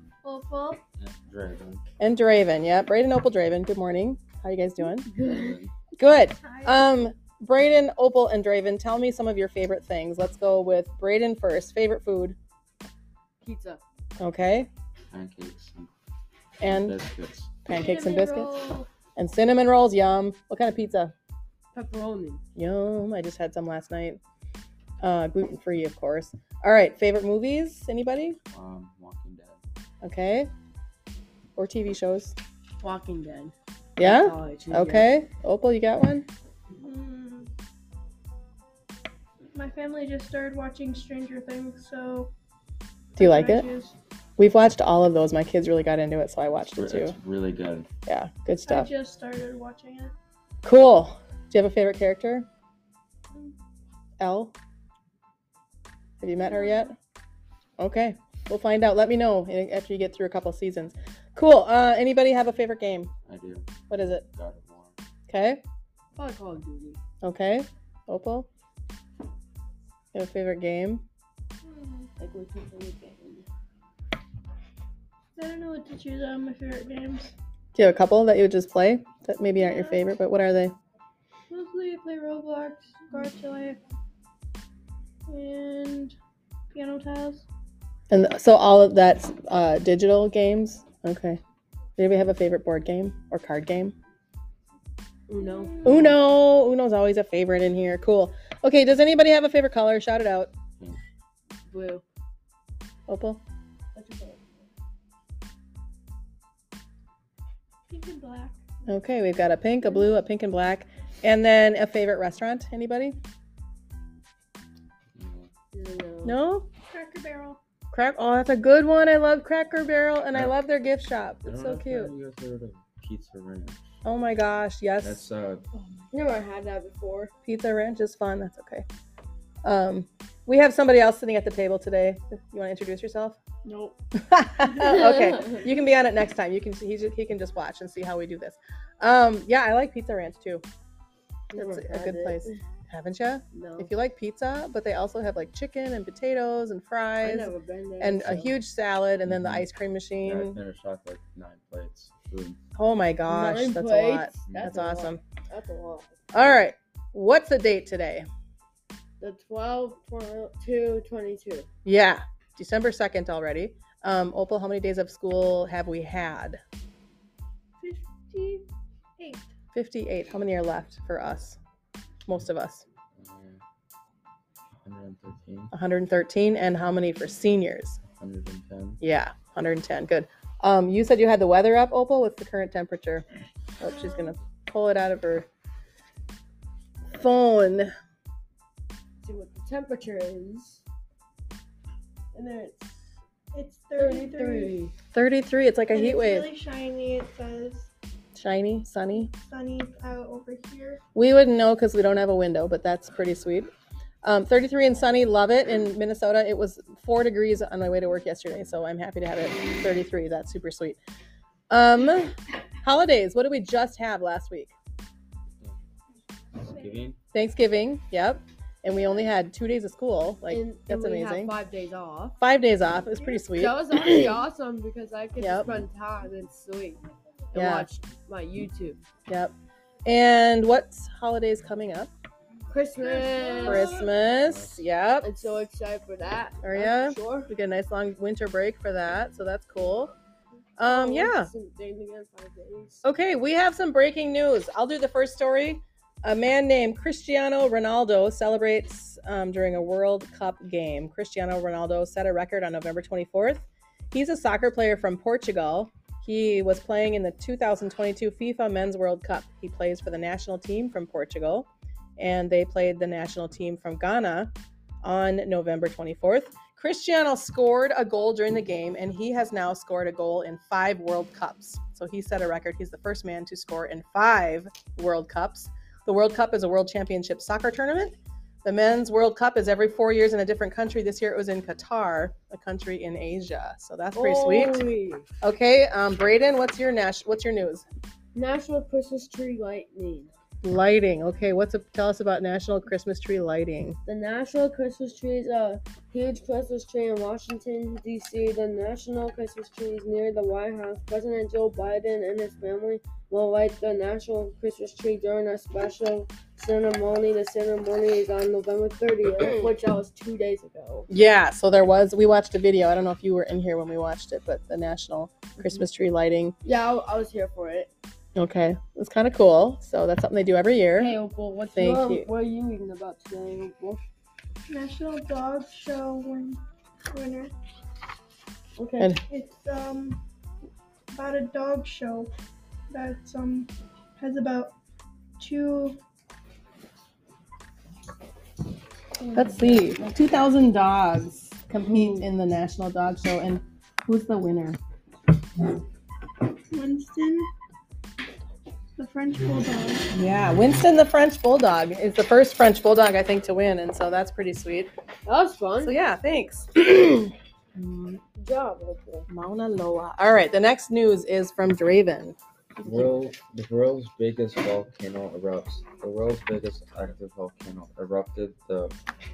Opal, Dragon. and Draven. Yeah, Braden Opal Draven. Good morning. How you guys doing? Dragon. Good. Tired. Um, Braden, Opal, and Draven, tell me some of your favorite things. Let's go with Braden first. Favorite food. pizza, Okay. Pancakes and, And biscuits. pancakes and Cinnamon biscuits. oh, roll, And cinnamon rolls. Yum. What kind of pizza? pepperoni, Yum. I just had some last night. Uh, gluten free, of course. All right. Favorite movies? Anybody? Um, Walking Dead. Okay. Or TV shows. Walking Dead. Yeah? That's all I choose. Okay. Opal, you got one? Mm. My family just started watching Stranger Things, so. Do you like that's what I it? choose. We've watched all of those. My kids really got into it, so I watched it It's, too. really good. Yeah, good I stuff. just started watching it. Cool. Do you have a favorite character? Elle? Have you met her yet? Okay. We'll find out. Let me know i- after you get through a couple seasons. Cool. Uh, anybody have a favorite game? I do. What is it? God of War. Okay. Probably Call of Duty. Okay. Opal? You have a favorite game? Mm. Like what people would get in. I don't know what to choose out of my favorite games. Do you have a couple that you would just play that maybe aren't your favorite, but what are they? Mostly I play Roblox, Garchomp, and Piano Tiles. And so all of that's uh, digital games. Okay. Do you have a favorite board game or card game? Uno. Hmm, Oh. Uno. Uno's always a favorite in here. Cool. Okay. Does anybody have a favorite color? Shout it out. Blue. Opal. What's your favorite? Pink and black. Okay. We've got a pink, a blue, a pink and black, and then a favorite restaurant. Anybody? Mm, Uno. No. Cracker Barrel. Crack. Oh, that's a good one. I love Cracker Barrel, and I love their gift shop. I don't It's know so if cute. You guys heard of Pizza Ranch? Oh my gosh. Yes. That's uh, Never had that before. Pizza Ranch is fun. That's okay. Um, we have somebody else sitting at the table today. You want to introduce yourself? Nope. Uh, okay, you can be on it next time. You can he, ju- he can just watch and see how we do this. Um, yeah, I like Pizza Ranch too. Never That's a had good it. place. Haven't you? No. If you like pizza, but they also have like chicken and potatoes and I've fries never been there. and a so- huge salad and then the Mhm. ice cream yeah, I machine. finished off like nine plates. of Food. Oh my gosh, Nine that's a lot. plates? That's, a lot. awesome. That's a lot. All right, what's the date today? The 12, 22, 22. Yeah, December second already. Um, Opal, how many days of school have we had? 58. Fifty-eight. How many are left for us? Most of us. Uh, 113, 113 and how many for seniors 110. yeah 110 good um you said you had the weather up opal what's the current temperature oh she's gonna pull it out of her phone See what the temperature is. And then it's It's 33. 33. 33 it's like a And heat it's wave really shiny. It says shiny sunny sunny out over here. we wouldn't know because we don't have a window but that's pretty sweet um, 33 and sunny love it in minnesota it was four degrees on my way to work yesterday so i'm happy to have it 33 that's super sweet um holidays what did we just have last week Thanksgiving. Thanksgiving, yep. And we only had two days of school. Like and, that's and we amazing. Have five days off. five days off. It was pretty sweet. That was actually awesome because I could Yep. spend time and sleep and Yeah. watch my YouTube. Yep. And what's holidays coming up? Christmas. Christmas. Yep. I'm so excited for that. Are that's ya? for Sure. We get a nice long winter break for that, so that's cool. Um, yeah. Oh, Same thing again, five days. Okay, we have some breaking news. I'll do the first story. A man named Cristiano Ronaldo celebrates um, during a World Cup game. Cristiano Ronaldo set a record on November 24th. He's a soccer player from Portugal. He was playing in the 2022 FIFA Men's World Cup. He plays for the national team from Portugal, and they played the national team from Ghana on November 24th. Cristiano scored a goal during the game, and he has now scored a goal in five World Cups. So he set a record. He's the first man to score in five World Cups. The World Cup is a world championship soccer tournament. The men's World Cup is every four years in a different country. This year it was in Qatar, a country in Asia. So that's pretty sweet. Holy. Okay, um, Braden, what's your Nash? What's your news? National Christmas Tree Lightning. Lighting. Okay, what's a, tell us about National Christmas Tree Lighting? The national Christmas tree is a huge Christmas tree in Washington, D.C. The national Christmas tree is near the White House. President Joe Biden and his family will light the national Christmas tree during a special ceremony. The ceremony is on November 30th, which that was two days ago. Yeah, so there was. We watched a video. I don't know if you were in here when we watched it, but the National Christmas Tree Lighting. Yeah, I, I was here for it. Okay, it was kind of cool. So that's something they do every year. Hey, Opal, what's Thank your, you. what are you reading about today, Opal? National Dog Show win- winner. Okay. And- It's um about a dog show that's um has about two Let's see. 2,000 dogs compete in the National Dog Show, and who's the winner? Winston, the French Bulldog. Yeah, Winston the French Bulldog is the first French Bulldog, I think, to win, and so that's pretty sweet. that was fun. So, yeah, thanks. Good job, Opal. Mauna Loa. All right, the next news is from Draven. World, the world's biggest volcano erupts. The world's biggest active volcano erupted the